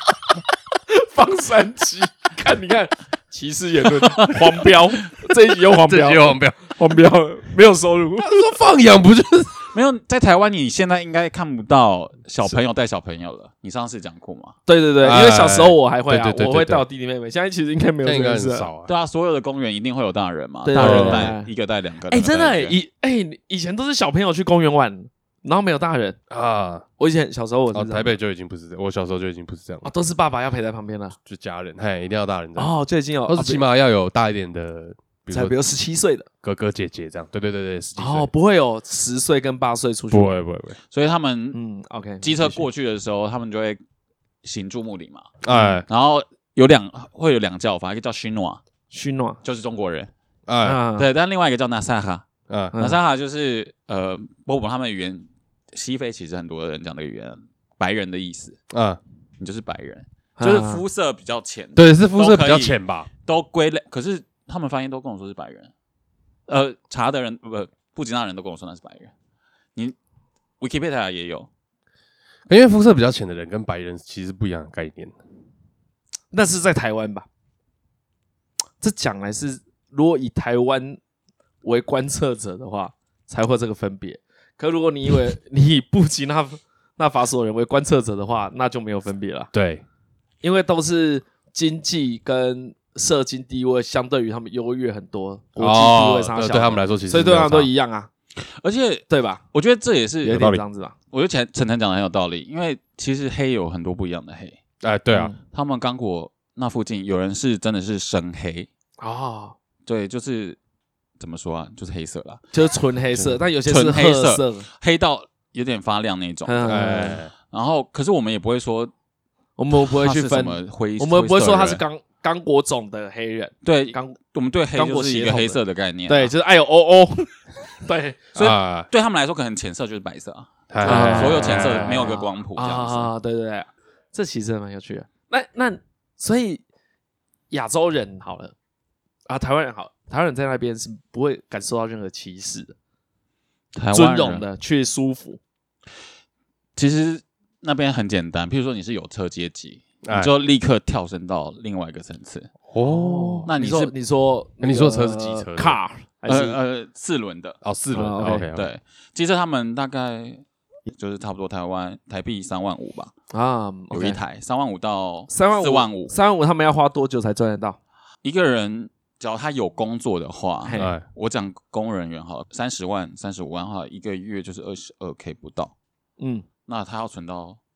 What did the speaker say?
放山鸡， 看你看歧视言论，黄标这一集又黄这标肌，肉不要。黄标没有收入，说放养 不就是？没有在台湾，你现在应该看不到小朋友带小朋友了。你上次讲过吗？对对对，因为小时候我还会啊对对，对对我会带我弟弟妹妹，现在其实应该没有那这应该件很事啊。少啊。对啊，所有的公园一定会有大人嘛，对啊大对人对带对一个带两个，哎、两个真的、带一欸，个以哎、以前都是小朋友去公园玩，然后没有大人。啊，我以前小时候我是、哦，台北就已经不是这样，我小时候就已经不是这样啊，了，都是爸爸要陪在旁边了。就家人，嘿，一定要大人这样，哦，就已经有，或是啊起码要有大一点的，比不如才说比如十七岁的，哥哥姐姐这样，对对对对，十几岁，哦，不会有十岁跟八岁出去。不会不会不会，所以他们嗯，OK，机车过去的时候，他们就会行注目礼嘛，哎然后有两会有两叫法，一个叫 Shinwa，虚诺就是中国人，哎啊，对，但另外一个叫 Nasaha，Nasaha 哎，嗯就是呃波普他们的语言，西非其实很多人讲的语言，白人的意思，啊，你就是白人，啊就是肤色比较浅，，对，是肤色比较浅吧？都归类，可是他们发音都跟我说是白人，呃，查的人不不吉纳人都跟我说那是白人，你 Wikipedia 也有，因为肤色比较浅的人跟白人其实不一样的概念，那是在台湾吧？这讲来是，如果以台湾为观测者的话，才会有这个分别。可如果你以为 你以布吉那那法索人为观测者的话，那就没有分别了。对，因为都是经济跟社经地位相对于他们优越很多，国际地位哦，差对小，对他们来说其实所以对他们都一样，样啊，而且对吧？我觉得这也是有一道点理这样子吧。我觉得前晨晨讲的很有道理，因为其实黑有很多不一样的黑。哎，对啊，嗯，他们刚果那附近有人是真的是深黑，哦，对，就是怎么说啊，就是黑色啦，就是纯黑色，纯但有些是纯褐黑色色的。黑到有点发亮那种。嗯，哎，然后，可是我们也不会说我们不会他去是分什，么灰，我们不会说他是灰色刚刚果种的黑人，人对，刚我们对黑刚果就是一血个统黑的色的概念啊、对，就是哎呦哦 哦，对所以啊对他们来说可能浅色就是白色啊，哎啊所有浅色没有个光谱这样子。啊，对对对，这其实蛮有趣的。那那所以亚洲人好了啊，台湾人好了，台湾人在那边是不会感受到任何歧视的，台尊湾荣人的去舒服。其实那边很简单，譬如说你是有车阶级，哎你就立刻跳升到另外一个层次。哦那你你说是你说你说车是机车对不对 car 还呃是呃，四轮的，哦，四轮啊，OK ，OK，，对，机车他们大概就是差不多台湾台币三万五吧，啊有一台三万五到三万四万五，三万五，他们要花多久才赚得到？一个人只要他有工作的话，嘿哎，我讲工人员哈，三十万、三十五万的话，一个月就是二十二 k 不到，嗯，那他要存到